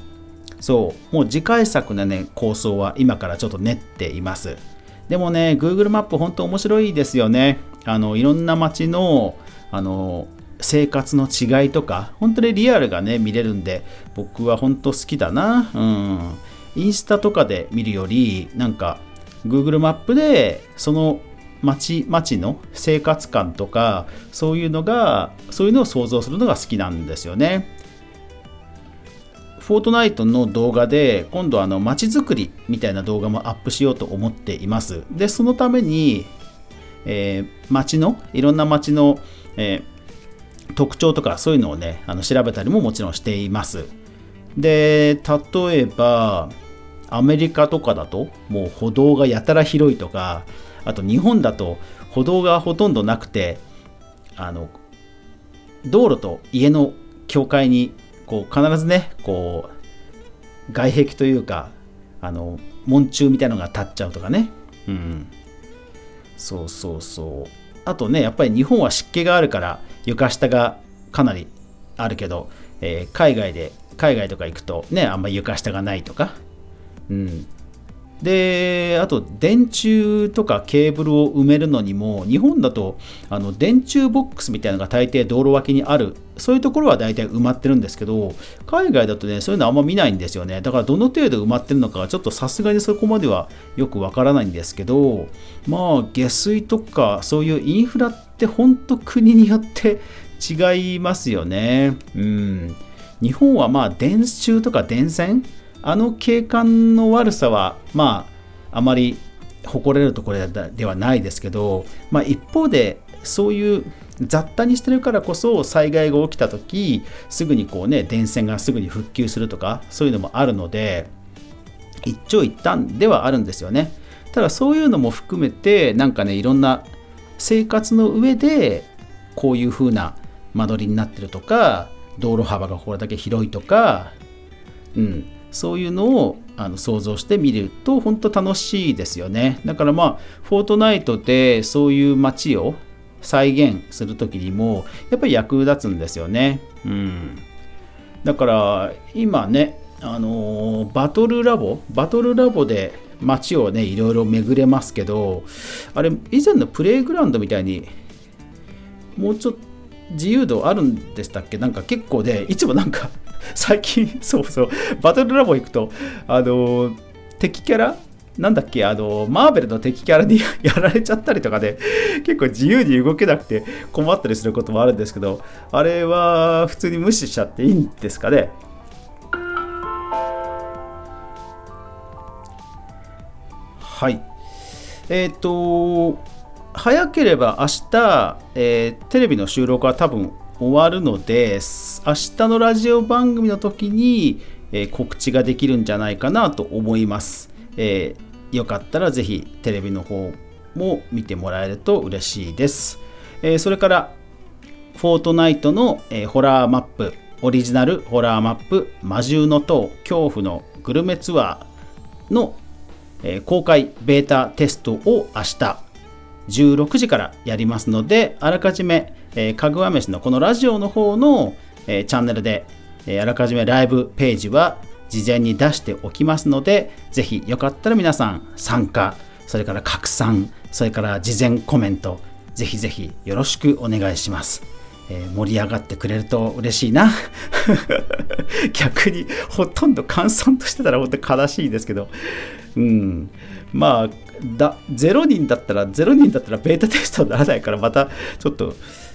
そうもう次回作のね構想は今からちょっと練っています。でもね Google マップ本当面白いですよね。あのいろんな街のあの生活の違いとか本当にリアルがね見れるんで僕は本当好きだな。うん。インスタとかで見るよりなんか Google マップでその町町の生活感とかそういうのがそういうのを想像するのが好きなんですよね。フォートナイトの動画で今度あの街づくりみたいな動画もアップしようと思っています。で、そのために、えー、街のいろんな街の、えー、特徴とかそういうのをね、あの調べたりももちろんしています。で、例えばアメリカとかだともう歩道がやたら広いとかあと日本だと歩道がほとんどなくてあの道路と家の境界にこう必ずねこう外壁というかあの門柱みたいのが立っちゃうとかね。うん。そうそうそう。あとねやっぱり日本は湿気があるから床下がかなりあるけど、えー、海外で海外とか行くとねあんまり床下がないとか。うんであと電柱とかケーブルを埋めるのにも日本だとあの電柱ボックスみたいなのが大抵道路脇にある。そういうところは大体埋まってるんですけど海外だとねそういうのあんま見ないんですよね。だからどの程度埋まってるのかちょっとさすがにそこまではよくわからないんですけどまあ下水とかそういうインフラって本当国によって 違いますよね。うん。日本はまあ電柱とか電線あの景観の悪さはまああまり誇れるところではないですけど、まあ、一方でそういう雑多にしてるからこそ災害が起きた時すぐにこうね電線がすぐに復旧するとかそういうのもあるので一長一短ではあるんですよね。ただそういうのも含めてなんかねいろんな生活の上でこういう風な間取りになってるとか道路幅がこれだけ広いとかうん。そういうのをあの想像してみると本当楽しいですよね。だからまあフォートナイトでそういう街を再現する時にもやっぱり役立つんですよね。うん。だから今ねあのバトルラボバトルラボで街をねいろいろ巡れますけどあれ以前のプレイグラウンドみたいにもうちょっと自由度あるんでしたっけ？なんか結構で、いつもなんか最近、そうそう、バトルラボ行くと、あの、敵キャラ？なんだっけ、あの、マーベルの敵キャラに やられちゃったりとかで、結構自由に動けなくて困ったりすることもあるんですけど、あれは普通に無視しちゃっていいんですかね？はい。えっ、ー、と、早ければ明日、えー、テレビの収録は多分終わるので、明日のラジオ番組の時に、えー、告知ができるんじゃないかなと思います。えー、よかったらぜひテレビの方も見てもらえると嬉しいです。えー、それから、フォートナイトの、え、ホラーマップ、オリジナルホラーマップ、魔獣の塔、恐怖のグルメツアーの、え、公開ベータテストを明日16時からやりますので、あらかじめ、えー、かぐわ飯のこのラジオの方の、えー、チャンネルで、えー、あらかじめライブページは事前に出しておきますので、ぜひよかったら皆さん参加、それから拡散、それから事前コメント、ぜひぜひよろしくお願いします。えー、盛り上がってくれると嬉しいな。逆にほとんど閑散としてたら本当悲しいですけど、うん、まあだ0人だったら0人だったらベータテストにならないからまたちょっと